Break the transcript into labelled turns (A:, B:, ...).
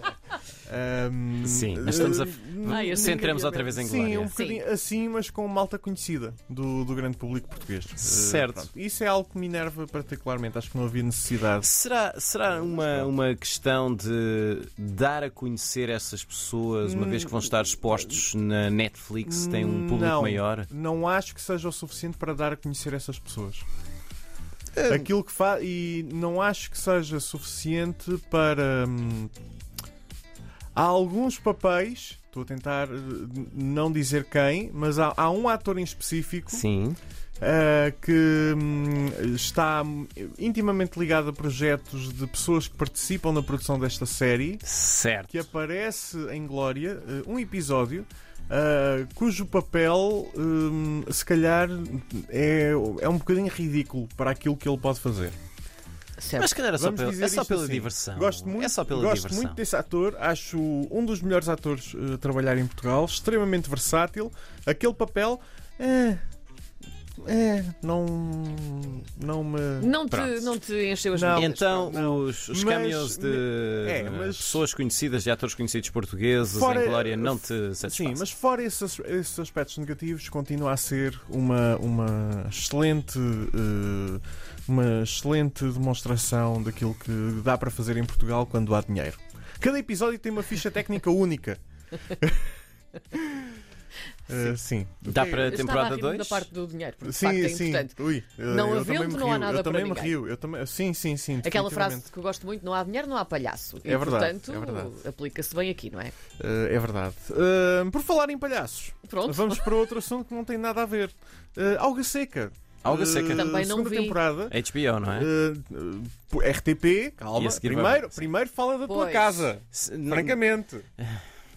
A: Ahm,
B: Sim, mas estamos a-
C: Ai, eu nunca
B: Centramos
C: vi a
B: outra vez em
A: Sim,
B: Glória.
A: um bocadinho assim, mas com malta conhecida do, do grande público português. Eh,
B: Certo.
A: pronto. Isso é algo que me enerva particularmente. Acho que não havia necessidade.
B: Será, será uma, uma questão de dar a conhecer essas pessoas, uma vez que vão estar expostos na Netflix, tem um público
A: Hum. não,
B: maior?
A: Não acho que seja o suficiente para dar a conhecer essas pessoas. Aquilo que faz. E não acho que seja suficiente para. hum, há alguns papéis. Estou a tentar eh, não dizer quem, mas há, há um ator em específico
B: Sim.
A: eh, que hum, está intimamente ligado a projetos de pessoas que participam na produção desta série que é-
B: Certo.
A: aparece em Glória eh, um episódio ah, cujo papel hum, se calhar é, é um bocadinho ridículo para aquilo que ele pode fazer.
C: Certo.
B: Mas se calhar é só,
A: Vamos
B: pela,
A: dizer
B: é só
A: isto
B: pela
A: assim.
B: diversão.
A: Gosto muito,
B: é só pela
A: gosto
B: diversão.
A: muito desse ator, acho um dos melhores atores eh, a trabalhar em Portugal, extremamente versátil. Aquele papel é, é, não, não me.
C: Não te,
B: Pronto.
C: não te encheu as
A: Não.
C: medidas.
B: Então,
A: Não.
B: os, os
A: Mas-
B: cameos de
A: É, mas-
B: pessoas conhecidas, de atores conhecidos portugueses
A: Fora-
B: em Glória, não te satisfazem?
A: Sim, mas fora esses, esses aspectos negativos, continua a ser uma, uma excelente eh, uma excelente demonstração daquilo que dá para fazer em Portugal quando há dinheiro. Cada episódio tem uma ficha técnica única. Eh, sim.
B: Dá para a
C: Eu estava
B: temporada
C: a rir-me da
B: 2?
C: parte do dinheiro, porque de
A: Sim,
C: facto é
A: sim.
C: importante.
A: Ui, eh,
C: Não
A: eu
C: havendo,
A: também me
C: não há
A: rio.
C: nada
A: eu
C: para
A: também me
C: ninguém.
A: rio. Eu também... Sim, sim, sim.
C: Aquela frase
A: definitivamente.
C: que eu gosto muito: não há dinheiro, não há palhaço. E,
A: É verdade,
C: portanto,
A: é verdade.
C: aplica-se bem aqui, não é?
A: Eh, é verdade. Eh, por falar em palhaços,
C: Pronto.
A: Vamos para outro assunto que não tem nada a ver. Eh, Alga Seca.
B: Alga
A: Eh,
B: Seca.
C: Também não
A: segunda
C: vi.
A: temporada.
B: HBO, assim, é não é?
A: Eh, eh, RTP,
B: E
A: calma.
B: a seguir
A: Primeiro,
B: vai-
A: primeiro fala da tua
C: Pois.
A: casa.
B: Se- não-
A: Francamente.